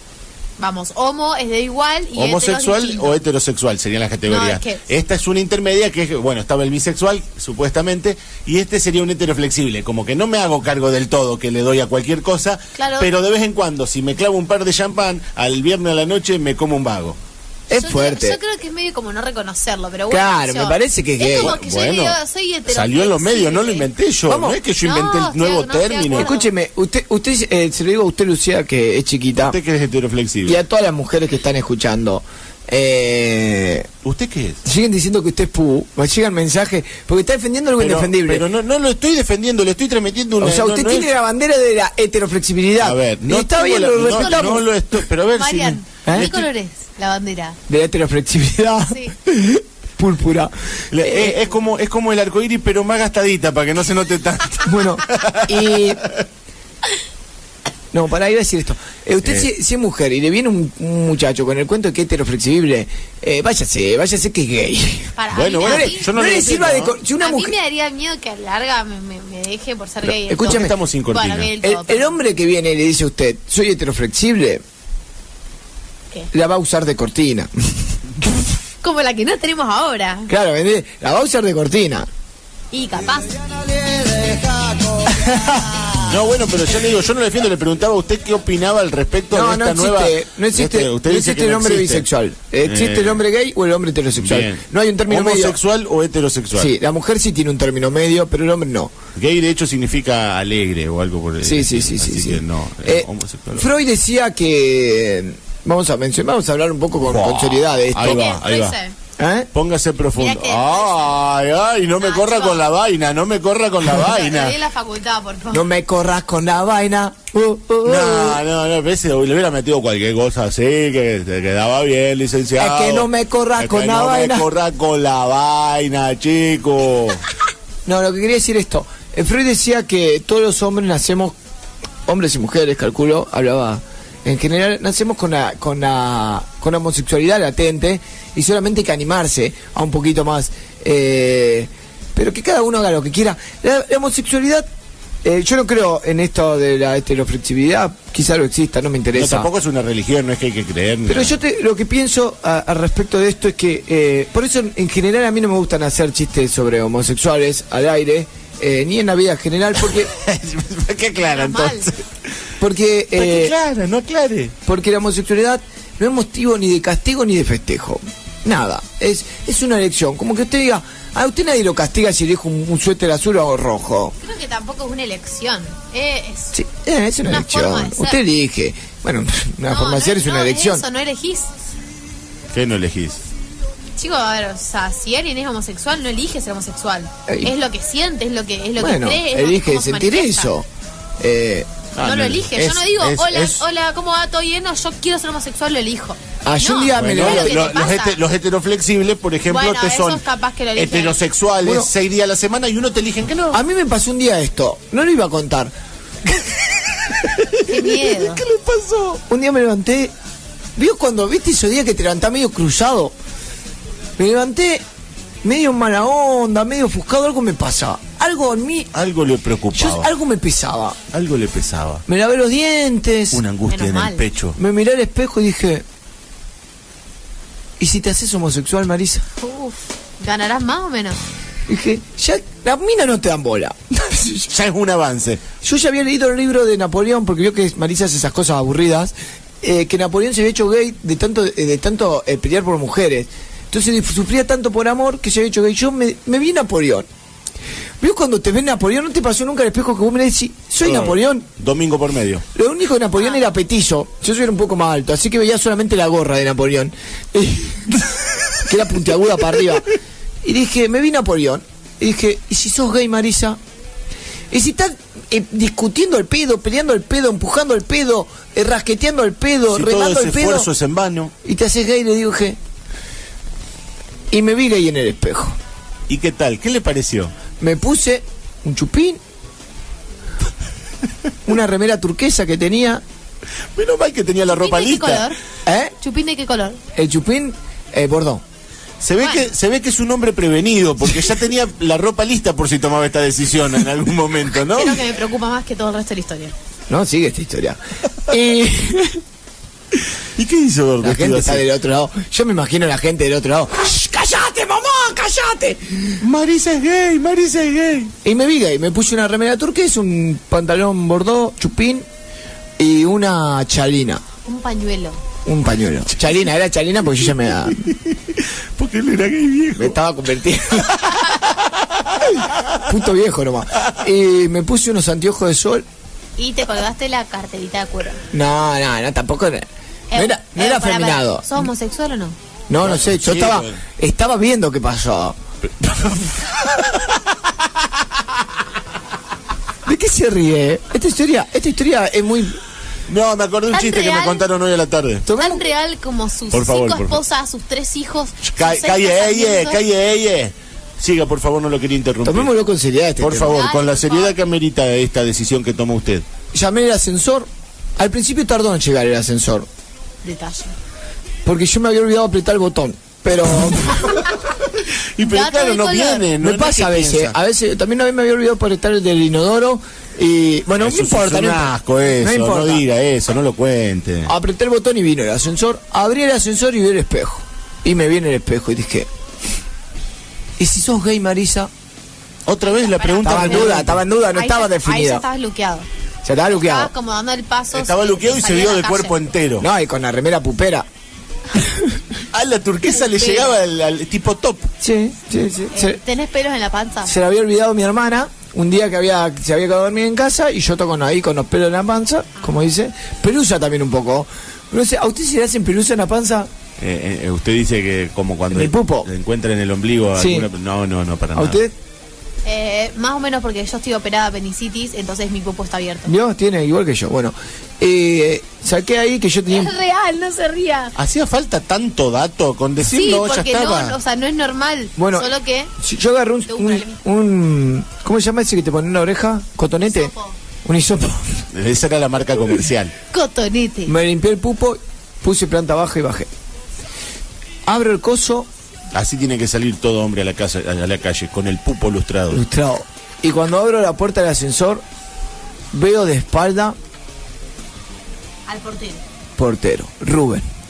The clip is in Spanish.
Vamos, homo es de igual y hetero es ¿Homosexual distinto. o heterosexual serían las categorías? No, es que- Esta es una intermedia que es, bueno, estaba el bisexual, supuestamente, y este sería un heteroflexible. Como que no me hago cargo del todo, que le doy a cualquier cosa, Claro. pero de vez en cuando, si me clavo un par de champán, al viernes a la noche me como un vago. Yo Es creo- fuerte. yo creo que es medio como no reconocerlo, pero bueno. Claro, qué sé yo. me parece que es gay. como que yo bueno, digo, soy heteroflexible. salió en los medios, no lo inventé yo. Vamos. No es que yo No, inventé el estoy- nuevo no, estoy de término. acuerdo. Escúcheme, usted, usted eh, se lo digo a usted, Lucía, que es chiquita, ¿Usted qué es heteroflexible? y a todas las mujeres que están escuchando. Eh, ¿Usted qué es? siguen diciendo que usted es pu, me llegan mensajes, porque está defendiendo algo indefendible. pero no, no lo estoy defendiendo, le estoy transmitiendo una... o sea, no- usted no tiene es- la bandera de la heteroflexibilidad. A ver, Y está tengo bien, la- lo no- respetamos. no lo estoy... Pero a ver Marian, si... ¿Eh? ¿qué Estoy- color es la bandera? De la heteroflexibilidad. Sí. Púrpura. Le- Eh, eh, es como es como el arcoíris pero más gastadita para que no se note tanto. Bueno, y. No, para iba a decir esto. Eh, usted, Eh. Si, si es mujer y le viene un, un muchacho con el cuento de que es heteroflexible, eh, váyase, váyase que es gay. Para, Bueno, a mí- bueno, a le- mí- yo no lo le entiendo, sirva de. ¿no? co- Si una a mujer. mí me daría miedo que a la larga me, me- me deje por ser Pero, gay. escúchame. Estamos sin cortina. Eh, Bueno, gay del El, todo, el pero- hombre que viene y le dice a usted, soy heteroflexible, ¿Qué? la va a usar de cortina. Como la que no tenemos ahora. claro, ¿me entendés? La va a usar de cortina. Y capaz. No, bueno, pero yo le digo, yo no le defiendo, le preguntaba a usted qué opinaba al respecto No, de no esta existe, nueva no existe, Este, usted no dice existe que el hombre existe. bisexual. Existe Eh, el hombre gay o el hombre heterosexual. bien. No hay un término medio. homosexual o heterosexual. Sí, la mujer sí tiene un término medio, pero el hombre no. Gay de hecho significa alegre o algo por el Sí, sí, sí, así sí. sí. que no, Eh, eh, homosexual. Freud decía que vamos a mencionar, vamos a hablar un poco con, Buah, con seriedad de esto. Ahí ¿Qué? va, ahí Lo va. hice. ¿Eh? Póngase profundo. Mirá que- Ay, ay, no me Ah, corra chicos. con la vaina, no me corra con la vaina. Lo di en la facultad, por favor. No me corras con la vaina. Uh, uh, uh. No, no, no, ese le hubiera metido cualquier cosa así, que te quedaba bien, licenciado. Es que no me corras Es con que la vaina. No me corras con la vaina, chico. No, lo que quería decir esto. Eh, Freud decía que todos los hombres nacemos, hombres y mujeres, calculo, hablaba. En general, nacemos con la, con la, con la homosexualidad latente y solamente hay que animarse a un poquito más. eh, pero que cada uno haga lo que quiera. La, la homosexualidad, eh, yo no creo en esto de la heteroflexibilidad, quizá lo exista, no me No, interesa. tampoco es una religión, no es que hay que creer. ni Pero nada. yo te- lo que pienso a- al respecto de esto es que, eh, por eso en, en general a mí no me gustan hacer chistes sobre homosexuales al aire, eh, ni en la vida general, porque, ¿Para qué aclara Menos mal. entonces? Eh, porque, ¿Para qué eh, aclara? No aclare. porque la homosexualidad no es motivo ni de castigo ni de festejo. Nada, es, es una elección. Como que usted diga, a usted nadie lo castiga si elijo un, un suéter azul o rojo. Creo que tampoco es una elección. Eh, es... Sí, eh, es una, Una forma elección. de ser. Usted elige. Bueno, una No, forma de no, ser es una no, elección. Eso, no elegís. ¿Qué no elegís? Chicos, a ver, o sea, si alguien es homosexual, no elige ser homosexual. Ey. Es lo que siente, es lo que, es lo bueno, que cree. es lo- elige cómo se sentir manifiesta. eso. Eh, Ah, no, no, lo elige. es- yo no digo, es- hola, es- hola, ¿cómo va? ¿Todo bien? No, yo quiero ser homosexual, lo elijo. Ah, yo un No, día me ¿sabes Bueno, levanto- lo que lo- te los, pasa? este hete- los heteroflexibles, por ejemplo, Bueno, te son esos capaz que lo eligen. heterosexuales, Bueno. seis días a la semana y uno te eligen que no. A mí me pasó un día esto, no lo iba a contar. Qué miedo. le pasó? Un día me levanté, ¿vio cuando viste ese día que te levantás medio cruzado? Me levanté medio mala onda, medio ofuscado, algo me pasaba. Algo en mí, Algo le yo- preocupaba. algo... algo me pesaba. le pesaba. Me lavé los dientes, Una angustia Menos en mal. el pecho. me miré al espejo y dije, ¿y si te haces homosexual, Marisa? Uf, ¿ganarás más o menos? Dije, ya, las minas no te dan bola. Ya es un avance. Yo ya había leído el libro de Napoleón, porque vio que Marisa hace esas cosas aburridas, eh, que Napoleón se había hecho gay de tanto, eh, de tanto eh, pelear por mujeres. Entonces dif- sufría tanto por amor que se había hecho gay. Yo me, me vi Napoleón. ¿Vio cuando te ves Napoleón? ¿No te pasó nunca el espejo que vos me decís, soy Todo. Napoleón? Domingo por medio. Lo único de Napoleón era petizo. Yo soy un poco más alto, así que veía solamente la gorra de Napoleón. que era puntiaguda para arriba. Y dije, me vi Napoleón. Y dije, ¿y si sos gay, Marisa? ¿Y si estás eh, discutiendo el pedo, peleando el pedo, empujando el pedo, eh, rasqueteando el pedo, Si todo remando ese el pedo? esfuerzo es en vano. Y te haces gay, le dije, y me vi gay en el espejo. ¿Y qué tal? ¿Qué le pareció? Me puse un chupín, una remera turquesa que tenía, Menos mal que tenía la ropa ¿Chupín de qué lista. color? ¿eh? ¿Chupín de qué color? El chupín, eh, bordón. Se ve, Bueno. que, se ve que es un hombre prevenido, porque ya tenía la ropa lista por si tomaba esta decisión en algún momento, ¿no? Es lo que me preocupa más que todo el resto de la historia. No, sigue esta historia. Y ¿Y qué hizo la vestido gente está así? del otro lado. Yo me imagino a la gente del otro lado. "Shh, ¡Cállate, mamá! ¡Cállate! Marisa es gay, Marisa es gay. Y me vi gay, me puse una remera turquesa, un pantalón bordó, chupín y una chalina. Un pañuelo. Un pañuelo. Chalina, era chalina porque yo ya me, Porque él era gay viejo. me estaba convertido. Puto viejo nomás. Y me puse unos anteojos de sol. Y te colgaste la carterita de cuero. No, no, no, tampoco. era- Eh, No era, no era afeminado. ¿Sos homosexual o no? No, no sé, yo Sí, estaba, bueno. estaba viendo qué pasó. ¿De qué se ríe? Esta historia, esta historia es muy. No, me acordé un Tan chiste que me real. contaron hoy a la tarde. Tan real como sus Por favor, cinco por favor. esposas, sus tres hijos. sus Ca- seis Calle, ella, casamientos. calle, ella. Siga, por favor, no lo quería interrumpir. Tomémoslo con seriedad este Por tema. favor, Ay, con la por seriedad favor. que amerita esta decisión que toma usted. Llamé el ascensor. Al principio tardó en llegar el ascensor. Detalle. Porque yo me había olvidado apretar el botón. Pero Y pero Dato claro, de no color. me viene. No no es que pasa a veces. piensa. A veces también a mí me había olvidado apretar el del inodoro. Y bueno, Eso no es importa. un no imp- asco eso, no importa. no Ah, diga eso, no lo cuente. Apreté el botón y vino el ascensor. Abrí el ascensor y vi el espejo. Y me vi en el espejo y dije. ¿Y si sos gay, Marisa? Otra vez la pregunta. Estaba en duda, estaba en duda, no Ahí ya- estaba Ahí ya definida. estabas luqueado. Se estaba Estabas luqueado. como dando el paso. Estaba sí, luqueado y se salía vio a la de calle. cuerpo entero. No, y con la remera pupera. A la turquesa le Pero- llegaba al, al tipo top. Sí, sí, sí. Eh, Se, ¿Tenés pelos en la panza? se la había olvidado mi hermana un día que había se había quedado dormida en casa y yo toco con- ahí con los pelos en la panza, como dice. Pelusa también un poco. No sé, ¿a usted se le hacen pelusa en la panza? Eh, eh, usted dice que como cuando En el pupo. le encuentran en el ombligo a Sí. alguna- No, no, no, para ¿A nada. usted? Eh, más o menos porque yo estoy operada apendicitis, entonces mi cuerpo está abierto. Dios tiene igual que yo. Bueno, eh, saqué ahí que yo tenía un Es real, no se ría. ¿Hacía falta tanto dato? Con Sí, decirlo ya porque estaba. no, o sea, no es normal. Bueno, solo que Si Yo agarré un, Tuvo un un, problemita. un- ¿Cómo se llama ese que te pone en la oreja? ¿Cotonete? Hisopo. Un hisopo. Esa era la marca comercial. cotonete. Me limpié el pupo, puse planta baja y bajé. Abro el coso Así tiene que salir todo hombre a la, casa, a la calle, con el pupo lustrado. lustrado. Y cuando abro la puerta del ascensor, veo de espalda Al portero. portero, Rubén.